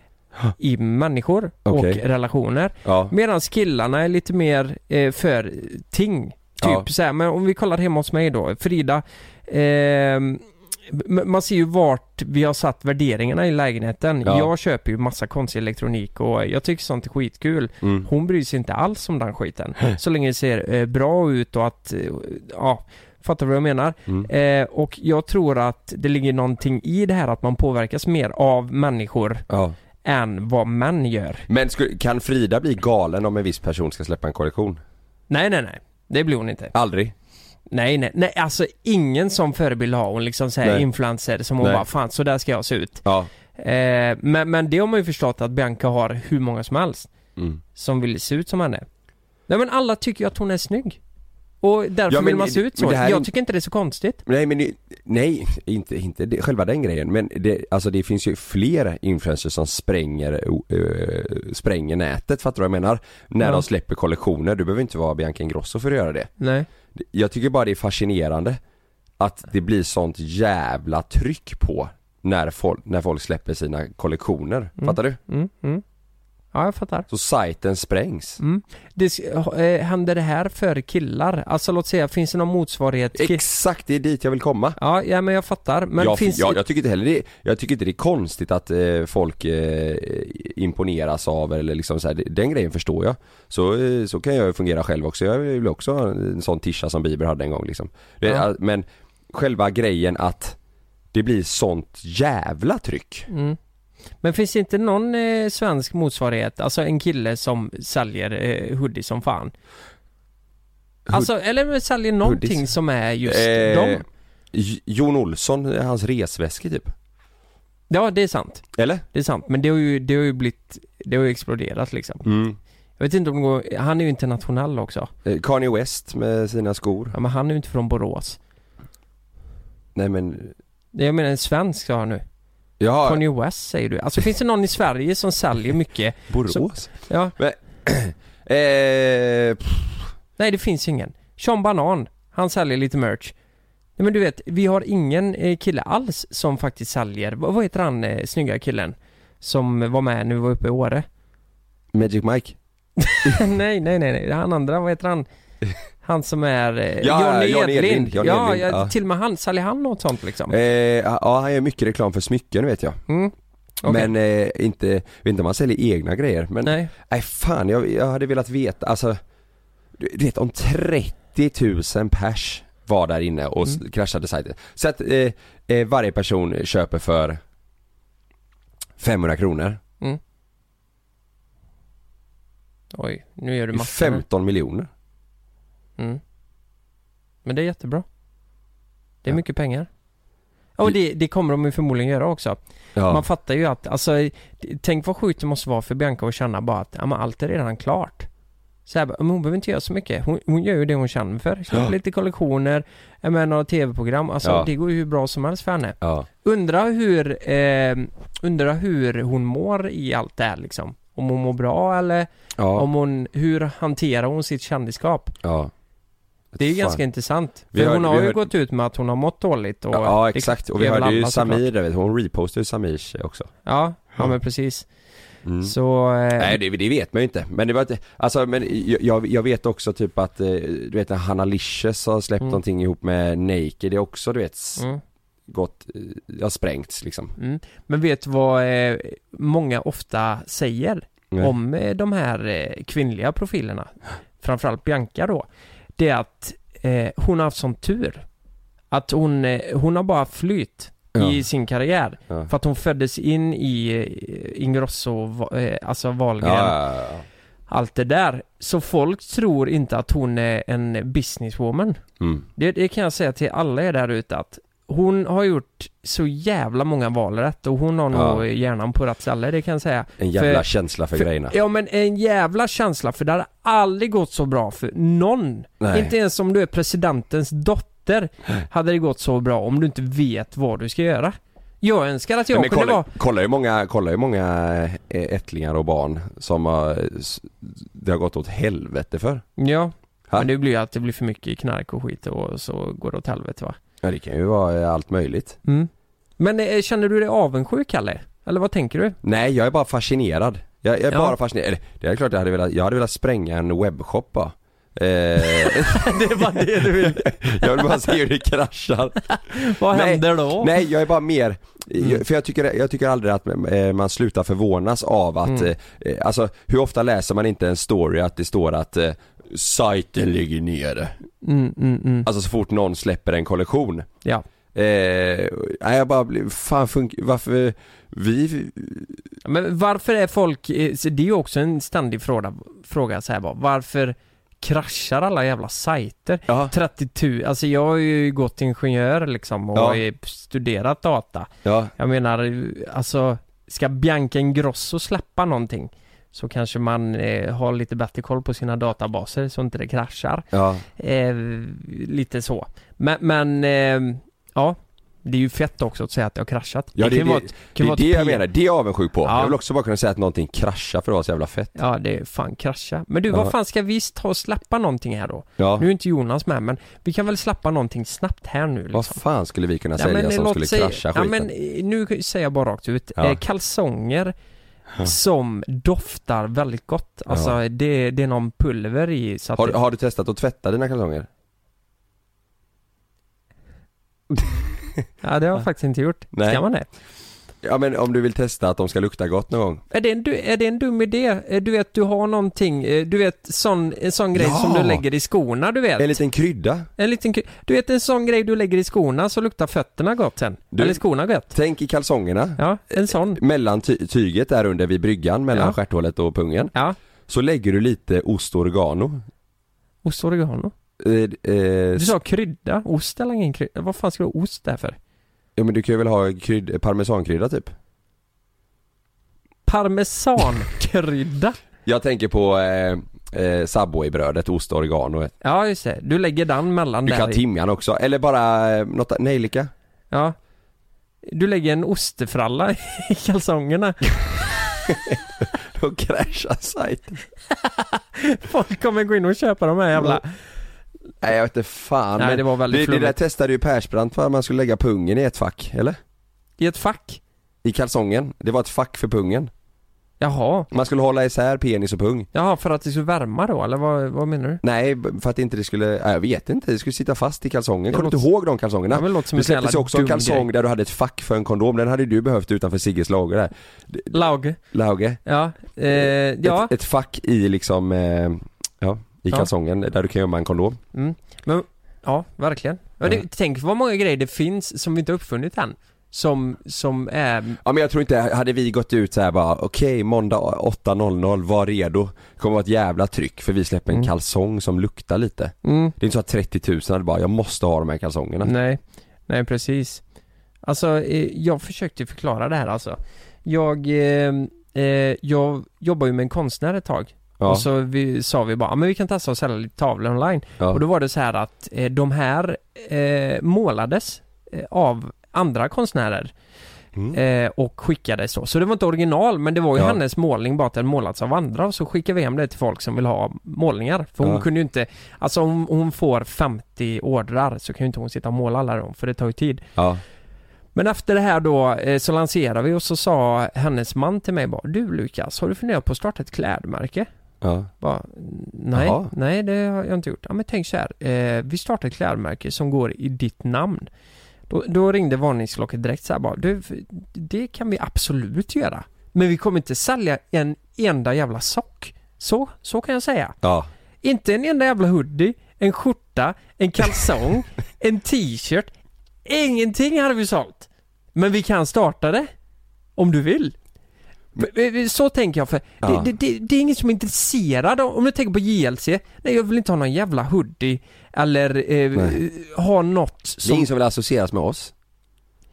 i människor Okej. och relationer. Ja. Medan killarna är lite mer eh, för ting. Typ Ja. så här, men om vi kollar hemma hos mig då, Frida ehm, m- man ser ju vart vi har satt värderingarna i lägenheten. Ja. Jag köper ju massa konstig elektronik och jag tycker sånt är skitkul. Mm. Hon bryr sig inte alls om den skiten. Så länge det ser eh, bra ut och att, eh, ja, fattar vad jag menar? Mm. Eh, och jag tror att det ligger någonting i det här att man påverkas mer av människor än vad män gör. Men sku- kan Frida bli galen om en viss person ska släppa en kollektion? Nej, nej, nej. Det blir hon inte. Aldrig? Nej, nej, nej, alltså ingen som förebild har hon liksom såhär Nej. influencer som hon Nej. bara, fan så där ska jag se ut. Ja. Eh, men, men det har man ju förstått att Bianca har hur många som helst Mm. som vill se ut som henne. Nej men alla tycker ju att hon är snygg. Och därför Ja, men vill man det- se ut men så. det här är Jag inte- tycker inte det är så konstigt. Nej men det- nej, inte, inte det, själva den grejen men det, alltså det finns ju fler influencers som spränger, eh, spränger nätet, fattar du vad jag menar? När Ja. de släpper kollektioner, du behöver inte vara Bianca Ingrosso för att göra det Nej. Jag tycker bara det är fascinerande att det blir sånt jävla tryck på när folk, när folk släpper sina kollektioner, fattar du? Mm, mm. Ja, jag fattar. Så sajten sprängs Mm. Det, s- eh, händer det här för killar? Alltså låt säga, finns det någon motsvarighet? Exakt, det är dit jag vill komma. Ja, ja men jag fattar. Men jag, finns jag, jag tycker inte heller det, jag tycker inte det är konstigt att eh, folk eh, imponeras av eller liksom så här, det- den grejen förstår jag. Så, eh, så kan jag ju fungera själv också, jag vill också ha en sån tisha som Bieber hade en gång liksom. Det, Ja. eh, Men själva grejen att det blir sånt jävla tryck. Mm. Men finns det inte någon eh, svensk motsvarighet, alltså en kille som säljer eh, hoodies som fan? Alltså, eller säljer någonting hoodies. som är just Eh, dem? J- Jon Olsson, eh, hans resväskor typ. Ja, det är sant. Eller? Det är sant, men det har ju, det har ju blivit, det har ju exploderat liksom. Mm. Jag vet inte om det går, han är ju internationell också. Eh, Kanye West med sina skor. Ja, men han är ju inte från Borås. Nej men, Nej, Jag menar en svensk sa jag nu. jaha. Kanye West säger du. Alltså finns det någon i Sverige som säljer mycket? Borås? Som, ja. Men, eh, pff, Nej det finns ingen. Sean Banan, han säljer lite merch. Nej men du vet, vi har ingen eh, kille alls som faktiskt säljer, vad, vad heter han eh, snygga killen? Som var med nu var uppe i Åre. Magic Mike. nej, nej, nej, nej, han andra, vad heter han? Han som är... Eh, Ja, Johnny Johnny Edlind. Edlind, Johnny ja, Edlind, ja, ja. till och med han, säljer han något sånt liksom? Eh, ja, han gör mycket reklam för smycken vet jag. Mm. okej. Men eh, inte, vet inte om han säljer egna grejer. Men Nej. nej, fan jag, jag hade velat veta, alltså. Du, du vet om 30 000 pers var där inne och s- Mm. kraschade sajten. Så att eh, eh, varje person köper för 500 kronor. Mm. Oj, nu gör du massor. 15 miljoner. Mm. Men det är jättebra. Det är mycket pengar. Ja, Och det, det kommer de ju förmodligen göra också. Ja. Man fattar ju att, alltså, det- tänk vad sjukt det måste vara för Bianca att känna bara att, ja men allt är redan klart. Så här, bara, men hon behöver inte göra så mycket. Hon, hon gör ju det hon känner för. Köper Ja. lite kollektioner, är med i några tv-program. Alltså Ja. det går ju hur bra som helst för henne. Ja. Undra hur, eh, undra hur hon mår i allt det här liksom. Om hon mår bra eller Ja. om hon, hur hanterar hon sitt kändisskap? ja. Det är ju Fan. ganska intressant. För Vi hörde- hon har vi ju hörde- gått ut med att hon har mått dåligt och... Ja, ja det- exakt, och det vi är väl hörde ju alla såklart. Samir där vet du. hon repostade ju Samirs också Ja, ja men precis. Mm. Så... Eh, Nej det, det vet man ju inte, men det var inte, alltså men jag- jag, jag vet också typ att, eh, du vet när Hanna Licious har släppt Mm. någonting ihop med Naked, det är också du vet s- Mm. gått, eh, ja sprängts liksom Mm. Men vet du vad eh, många ofta säger Nej. om eh, de här eh, kvinnliga profilerna? Framförallt Bianca då. Det är att eh, hon har haft sån tur. Att hon, eh, hon har bara flytt i Ja. sin karriär. Ja. För att hon föddes in i eh, Ingrosso, va- eh, alltså Wahlgren. Ja, ja, ja. allt det där. Så folk tror inte att hon är en businesswoman. Mm. Det, det kan jag säga till alla er där ute att hon har gjort så jävla många val rätt och hon har Ja. nog hjärnan på rätt ställe, det kan jag säga. En jävla För- känsla för, grejerna Ja men en jävla känsla för det har aldrig gått så bra för någon. Nej. Inte ens om du är presidentens dotter hade det gått så bra om du inte vet vad du ska göra. Jag önskar att jag Nej, men kunde kolla, vara... kolla hur många, kolla hur många eh, ättlingar och barn som har, s- det har gått åt helvete för. Ja. Ha? Men det blir ju att det blir för mycket knark och skit och så går det åt helvete va? Ja det kan ju vara eh, allt möjligt. Mm. Men eh, känner du dig avundsjuk Kalle? Eller vad tänker du? Nej jag är bara fascinerad. Jag, jag är Ja. bara fascinerad. Eller, Det är klart jag hade velat, jag hade velat spränga en webbshop bara. Eh, det var det du ville. jag vill bara se hur det kraschar. Vad Nej. händer då? Mm. Nej, jag är bara mer, jag- för jag tycker, jag tycker aldrig att eh, man slutar förvånas av att, Mm. eh, alltså hur ofta läser man inte en story att det står att eh, sajten ligger nere? Mm, mm, mm. Alltså så fort någon släpper en kollektion. Ja. Eh, nej, jag bara blir, fan funk, varför, vi, Men varför är folk, eh, så det är ju också en ständig fråga, fråga så här bara, varför kraschar alla jävla sajter? 32, alltså jag har ju gått till ingenjör liksom och Ja. har ju studerat data. Ja. Jag menar, alltså ska Bianca Ingrosso släppa någonting så kanske man eh, har lite bättre koll på sina databaser så inte det kraschar. Ja. Eh, lite så. Men, men eh, ja, det är ju fett också att säga att det har kraschat. kan ja det, det, ju vara det, ett- det kan ju är vara det ett jag P- menar, det är jag avundsjuk på. Ja. Jag vill också bara kunna säga att någonting kraschar för det var så jävla fett. Ja det är fan krascha. Men du Ja. vad fan ska vi ta och släppa någonting här då? Ja. Nu är inte Jonas med men vi kan väl släppa någonting snabbt här nu liksom. Vad fan skulle vi kunna Ja, sälja men, som låt skulle säga- krascha Ja skiten? men eh, nu säger jag bara rakt ut. Ja. Eh, Kalsonger Ja. som doftar väldigt gott. Alltså Ja. det, det är någon pulver i så att har, det- har du testat att tvätta dina kalsonger? Ja det har jag faktiskt inte gjort. Nej. Ska man det? Ja men om du vill testa att de ska lukta gott någon gång? Är det, en, du- är det en dum idé? Eh, Du vet, du har någonting, eh, du vet, sån, en sån grej som du lägger i skorna, du vet. En liten krydda. En liten, kry- du vet en sån grej du lägger i skorna så luktar fötterna gott sen. Du- Eller skorna gott. Tänk i kalsongerna. Ja, en sån. Mellan ty- tyget där under vid bryggan, mellan Ja. stjärthålet och pungen. Ja. Så lägger du lite ost och oregano. Ost och oregano. Eh, eh, Du sa krydda. Ost eller ingen krydda? Vad fan ska du ha ost där för? Ja men du kan ju väl ha krydd, parmesankrydda typ? Parmesankrydda. Jag tänker på eh, eh, Subway-brödet, ost och oregano. vet. ja, just det. Du lägger den mellan Du där. kan ha i. timjan också, eller bara eh, något, nejlika. Ja. Du lägger en ostefralla i kalsongerna. Då kraschar sajten. Folk kommer gå in och köpa de här jävla... Nej jag vet inte fan. Nej, men det var väldigt det, det där flummigt. testade ju Persbrandt för att man skulle lägga pungen i ett fack, eller? I ett fack? I kalsongen. Det var ett fack för pungen. Jaha. Man skulle hålla isär penis och pung. Jaha, för att det skulle värma då, eller vad, vad menar du? Nej, b- för att inte det skulle, nej, jag vet inte, det skulle sitta fast i kalsongen. Det Kommer du låter- inte ihåg de kalsongerna? Ja, men det låter som det en sån släpptes ju jävla också en dum kalsong grej. där du hade ett fack för en kondom, den hade du behövt utanför Sigges lager där. D- Lauge? Lauge. Ja. Eh, ja. Ett, ett fack i liksom, eh, ja, i Ja. kalsongen där du kan gömma en kondom. Mm. Men, ja, verkligen. Ja. Ja. Det, tänk vad många grejer det finns som vi inte har uppfunnit än. Som, som är... Ja men jag tror inte, hade vi gått ut så här bara okej måndag 8.00, var redo. Det kommer vara ett jävla tryck för vi släpper en Mm. kalsong som luktar lite. Mm. Det är inte så att 30 000 hade bara, jag måste ha de här kalsongerna. Nej, nej precis. Alltså, eh, jag försökte förklara det här alltså. Jag, eh, eh, jag jobbar ju med en konstnär ett tag. Ja. Och så vi, sa vi bara, "Ja, men vi kan testa och sälja lite tavlor online. Ja. Och då var det så här att eh, de här eh, målades eh, av andra konstnärer. Eh, och skickades så. Så det var inte original men det var ju Mm. Ja. hennes målning bara att den målats av andra och så skickade vi hem det till folk som vill ha målningar. För hon Ja. kunde ju inte, alltså om hon får 50 ordrar så kan ju inte hon sitta och måla alla dem för det tar ju tid. Ja. Men efter det här då eh, så lanserade vi och så sa hennes man till mig bara Du Lukas, har du funderat på att starta ett klädmärke? Ja. Bara, nej, Jaha. nej det har jag inte gjort. Ja men tänk så här, eh, vi startar ett klädmärke som går i ditt namn. Då, då ringde varningsklocket direkt så här bara, du, det kan vi absolut göra. Men vi kommer inte sälja en enda jävla sock. Så, så kan jag säga. Ja. Inte en enda jävla hoodie, en skjorta, en kalsong, en t-shirt. Ingenting hade vi sålt. Men vi kan starta det. Om du vill. V- v- Så tänker jag för Ja. det, det, det, det är ingen som är intresserad av, om du tänker på JLC, nej jag vill inte ha någon jävla hoodie eller eh, Nej. ha något Det är som... ingen som vill associeras med oss.